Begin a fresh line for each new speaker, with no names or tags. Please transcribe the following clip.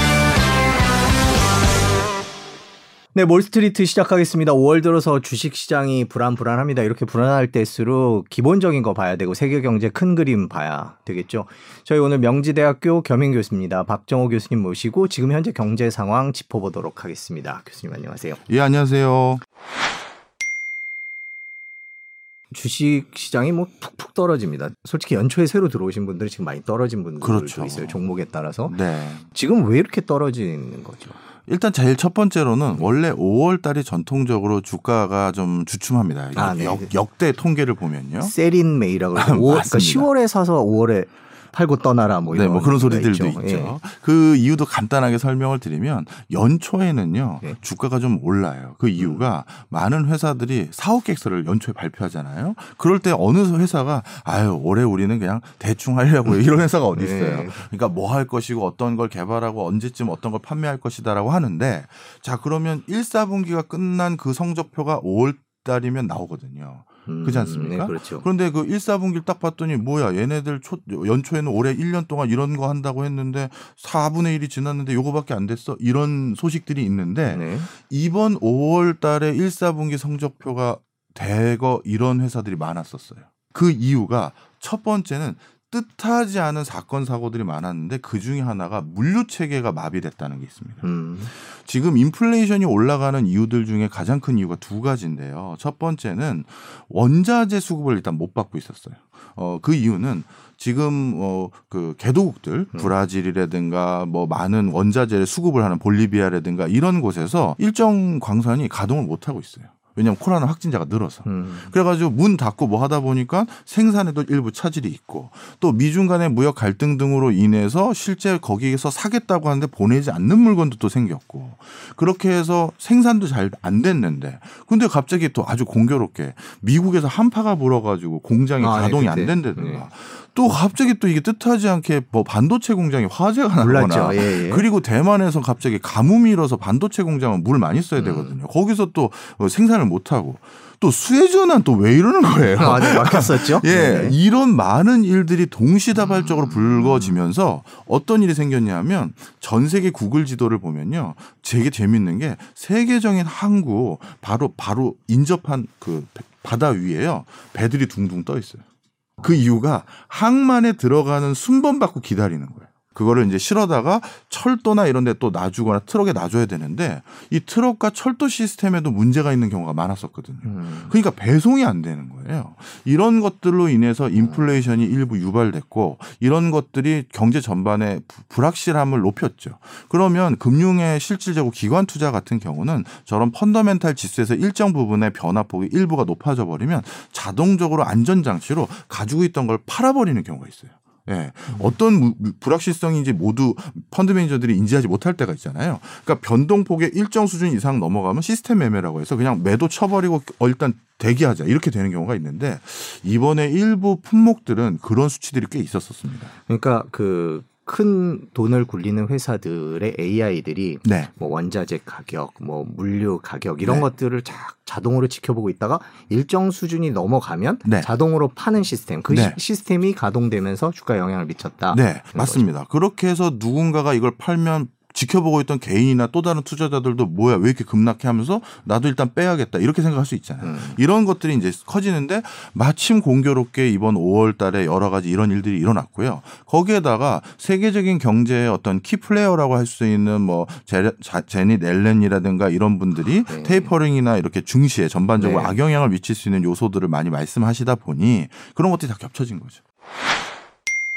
네, 몰스트리트 시작하겠습니다. 5월 들어서 주식 시장이 불안 불안합니다. 이렇게 불안할 때일수록 기본적인 거 봐야 되고 세계 경제 큰 그림 봐야 되겠죠. 저희 오늘 명지대학교 겸임 교수입니다. 박정호 교수님 모시고 지금 현재 경제 상황 짚어보도록 하겠습니다. 교수님 안녕하세요.
예, 안녕하세요.
주식 시장이 뭐 푹푹 떨어집니다. 솔직히 연초에 새로 들어오신 분들이 지금 많이 떨어진 분들도
그렇죠.
있어요. 종목에 따라서.
네.
지금 왜 이렇게 떨어지는 거죠?
일단 제일 첫 번째로는 원래 5월 달이 전통적으로 주가가 좀 주춤합니다.
아, 네.
역, 역대 통계를 보면요.
세린 메이라고. 5월, 그러니까
맞습니다.
10월에 사서 5월에 팔고 떠나라 뭐
네,
이런
뭐 그런 소리들도 있죠.
예.
그 이유도 간단하게 설명을 드리면 연초에는요
네.
주가가 좀 올라요. 그 이유가 많은 회사들이 사업 계획서를 연초에 발표하잖아요. 그럴 때 어느 회사가 아유 올해 우리는 그냥 대충 하려고 이런 회사가 어디 있어요.
네.
그러니까 뭐 할 것이고 어떤 걸 개발하고 언제쯤 어떤 걸 판매할 것이다라고 하는데 자 그러면 1, 4분기가 끝난 그 성적표가 5월 달이면 나오거든요.
음,
그렇지 않습니까?
네, 그렇죠.
그런데 그 1, 4분기를 딱 봤더니 뭐야 얘네들 초, 연초에는 올해 1년 동안 이런 거 한다고 했는데 4분의 1이 지났는데 요거밖에 안 됐어 이런 소식들이 있는데
네.
이번 5월 달에 1, 4분기 성적표가 대거 이런 회사들이 많았었어요. 그 이유가 첫 번째는 뜻하지 않은 사건 사고들이 많았는데 그 중에 하나가 물류 체계가 마비됐다는 게 있습니다.
음,
지금 인플레이션이 올라가는 이유들 중에 가장 큰 이유가 두 가지인데요. 첫 번째는 원자재 수급을 일단 못 받고 있었어요. 어, 그 이유는 지금 어, 그 개도국들 브라질이라든가 뭐 많은 원자재를 수급을 하는 볼리비아라든가 이런 곳에서 일정 광산이 가동을 못 하고 있어요. 왜냐하면 코로나 확진자가 늘어서.
음.
그래가지고 문 닫고 뭐 하다 보니까 생산에도 일부 차질이 있고 또 미중 간의 무역 갈등 등으로 인해서 실제 거기에서 사겠다고 하는데 보내지 않는 물건도 또 생겼고 그렇게 해서 생산도 잘 안 됐는데 근데 갑자기 또 아주 공교롭게 미국에서 한파가 불어가지고 공장이
아, 네,
가동이
그때.
안 된다든가
네.
또 갑자기 또 이게 뜻하지 않게 뭐 반도체 공장이 화재가. 나거나
예, 예.
그리고 대만에서 갑자기 가뭄이 일어서 반도체 공장은 물 많이 써야
음.
되거든요. 거기서 또 어, 생산을 못 하고 또 수혜전환 또 왜 이러는 거예요?
아, 네, 막혔었죠.
예,
네.
이런 많은 일들이 동시다발적으로 불거지면서 어떤 일이 생겼냐면 전 세계 구글 지도를 보면요. 되게 재밌는 게 세계적인 항구 바로 바로 인접한 그 바다 위에요. 배들이 둥둥 떠 있어요. 그 이유가 항만에 들어가는 순번 받고 기다리는 거예요. 그거를 이제 실어다가 철도나 이런 데 또 놔주거나 트럭에 놔줘야 되는데 이 트럭과 철도 시스템에도 문제가 있는 경우가 많았었거든요.
음.
그러니까 배송이 안 되는 거예요. 이런 것들로 인해서 인플레이션이 일부 유발됐고 이런 것들이 경제 전반의 부- 불확실함을 높였죠. 그러면 금융의 실질적으로 기관 투자 같은 경우는 저런 펀더멘탈 지수에서 일정 부분의 변화폭이 일부가 높아져 버리면 자동적으로 안전장치로 가지고 있던 걸 팔아버리는 경우가 있어요. 예. 어떤 무- 무- 불확실성인지 모두 펀드 매니저들이 인지하지 못할 때가 있잖아요. 그러니까 변동폭의 일정 수준 이상 넘어가면 시스템 매매라고 해서 그냥 매도 쳐버리고 어, 일단 대기하자 이렇게 되는 경우가 있는데 이번에 일부 품목들은 그런 수치들이 꽤 있었었습니다.
그러니까 그 큰 돈을 굴리는 회사들의 AI들이
네.
뭐 원자재 가격, 뭐 물류 가격 이런
네.
것들을 자, 자동으로 지켜보고 있다가 일정 수준이 넘어가면
네.
자동으로 파는 시스템, 그
네.
시, 스템이 가동되면서 주가에 영향을 미쳤다.
네, 맞습니다. 그렇게 해서 누군가가 이걸 팔면 지켜보고 있던 개인이나 또 다른 투자자들도 뭐야 왜 이렇게 급락해 하면서 나도 일단 빼야겠다 이렇게 생각할 수 있잖아요.
음.
이런 것들이 이제 커지는데 마침 공교롭게 이번 5월 달에 여러 가지 이런 일들이 일어났고요. 거기에다가 세계적인 경제의 어떤 키 플레이어라고 할 수 있는 뭐 제, 자- 제닛 앨런이라든가 이런 분들이
네.
테이퍼링이나 이렇게 중시에 전반적으로
네.
악영향을 미칠 수 있는 요소들을 많이 말씀하시다 보니 그런 것들이 다 겹쳐진 거죠.